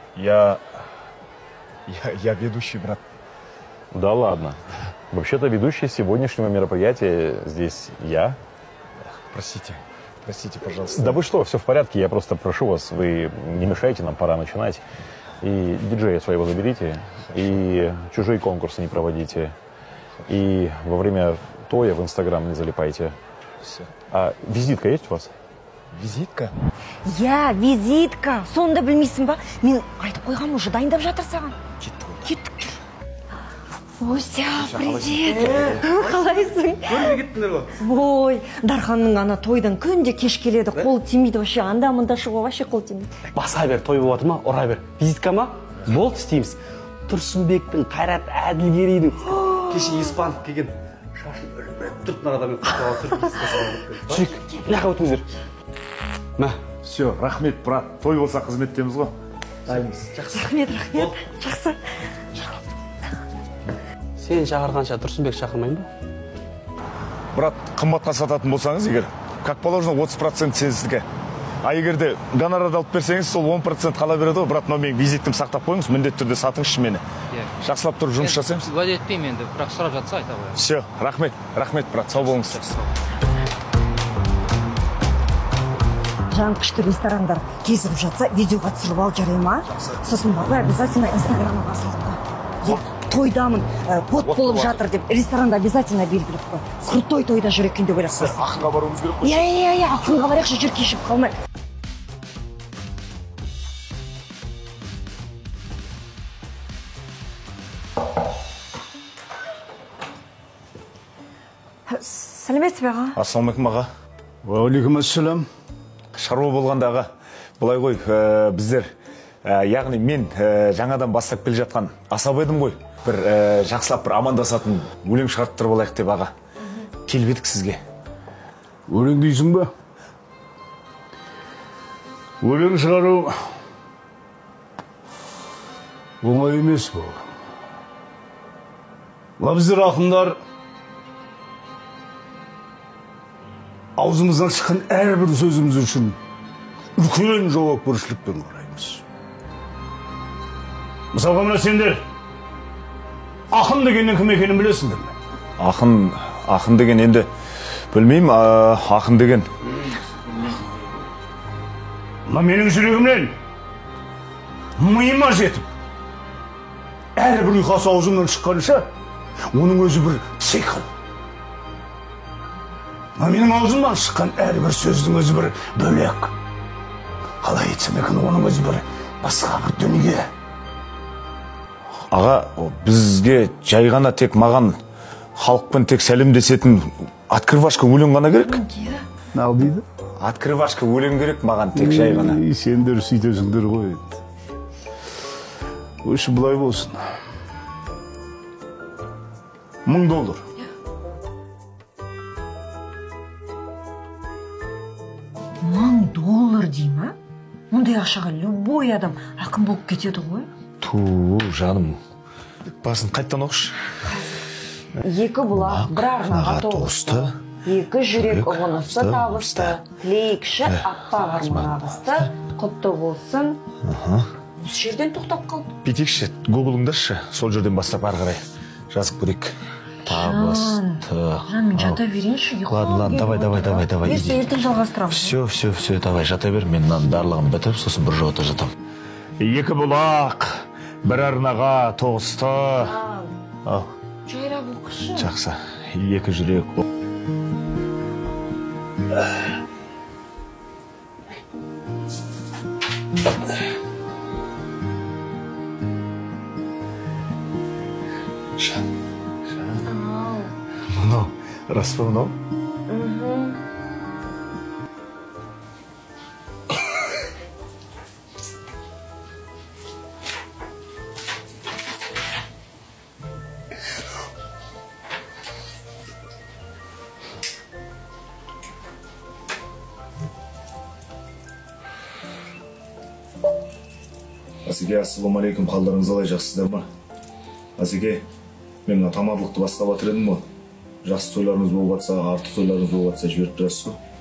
Я я, я ведущий брат. Да ладно. Вообще-то ведущий сегодняшнего мероприятия здесь я. Простите. Простите пожалуйста. Да вы что все в порядке? Я просто прошу вас вы не мешайте нам пора начинать. И диджея своего заберите. Хорошо. и чужие конкурсы не проводите. И во время тоя в Инстаграм не залипайте. Всё. А визитка есть у вас? визитка? Иә визитка. Соны да білмейсің ба? Мен айтып қойғанмын уже дайындап жатыр саған кеттік кеттік жүр ося привет. Қалайсың? Көрмей кеттіңдер ғой. Ой дарханның ана тойдан күнде кеш келеді қолы тимейді вообще анда мында шығуға вообще қолы тимейді. Баса бер той болып жатыр ма? Ұра бер. Визитка ма? Болды істейміз. Тұрсынбектің қайрат әділгерейдің. Кеше испанов келген шашын үлбіреп тұрып мына адаммен жүрейік мына жаққа өтіңіздер мә. Все рахмет брат. Той болса қызметтеміз ғой. Дайынбыз жақсы. Рахмет рахмет. Жақсы. Сені шақырғанша тұрсынбек шақырмаймын ба брат қымбатқа сататын болсаңыз егер как положено 30 процент сіздікі а егер де гонорарды алып берсеңіз сол 10 процент қала береді ғой. Брат мынау менің визитімді сақтап қойыңыз міндетті түрде сатыңызшы мені. Иә. жақсылап тұрып жұмыс жасаймыз. уәде етпеймін енді бірақ сұрап жатса айта қоямын все рахмет рахмет брат сау болыңыз. Жан күшті ресторандар кезігіп жатса видеоға түсіріп ал жарай ма сосын барып обязательно инстаграмға салып қой тойдамын ә, бот болып жатыр деп ресторанда обязательно белгілеп қой крутой тойда жүр екен деп ойлап ақынға баруымыз керек қой. Иә иә иә ақынға барайықшы жүр кешігіп қалмай. Сәлеметсіз бе аға? Ассалаумағалейкум аға. Уағалейкум ассалам шаруа болғанда аға былай ғой ә, біздер ә, яғни мен ә, жаңадан бастап келе жатқан асаба едім ғой. Бір ә, жақсылап бір амандасатын өлең шығарып тұрып алайық деп аға. Келіп едік сізге. Өлең дейсің ба? Өлең шығару оңай емес бұл мына біздер ақындар аузымыздан шыққан әрбір сөзіміз үшін үлкен жауапкершілікпен қараймыз. Мысалға мына сендер ақын дегеннің кім екенін білесіңдер ме ақын ақын деген енді білмеймін ә, ақын деген мына менің жүрегімнен миыма жетіп әрбір ұйқасы аузымнан шыққанша оның өзі бір цикл мына менің аузымнан шыққан әрбір сөздің өзі бір бөлек қалай айтсам екен оның өзі бір басқа бір дүние аға бізге жай ғана тек маған халықпен тек сәлемдесетін открывашка өлең ғана керек. Ал дейді открывашка өлең керек маған тек жай ғана. Сендер сөйтесіңдер ғой енді. Өші былай болсын. Мың доллар. Мың доллар дей ма мұндай ақшаға любой адам ақын болып кетеді ғой. Ту жаным. Басын қайтадан оқышы екі бұлақ бір арнаға тоғысты. екі жүрек ұғынысты табысты. Тілейікші аппақ арман ағысты құтты болсын. Осы жерден тоқтап қалды бүйтейікші гуглыңдашы сол жерден бастап ары қарай жазып көрейік. Табысты. Жан мен жата берейінші Ладно, ладно, давай, давай, давай, давай, ертең ертең жалғастырамыз. Все все все давай жата бер. Мен мынаның барлығын бітіп сосын бір жота жатамын екі бұлақ. Бір арнаға тоғысты ал жайрап оқышы жақсы екі жүрек мынау рас па мынау асеке ассалаумағалейкум қалдарыңыз қалай жақсысыздар ма? Асеке мен мына тамадылықты бастап жатыр едім ғой. Жақсы тойларыңыз болып жатса артық тойларыңыз болып жатса жіберіп тұрасыз ғой.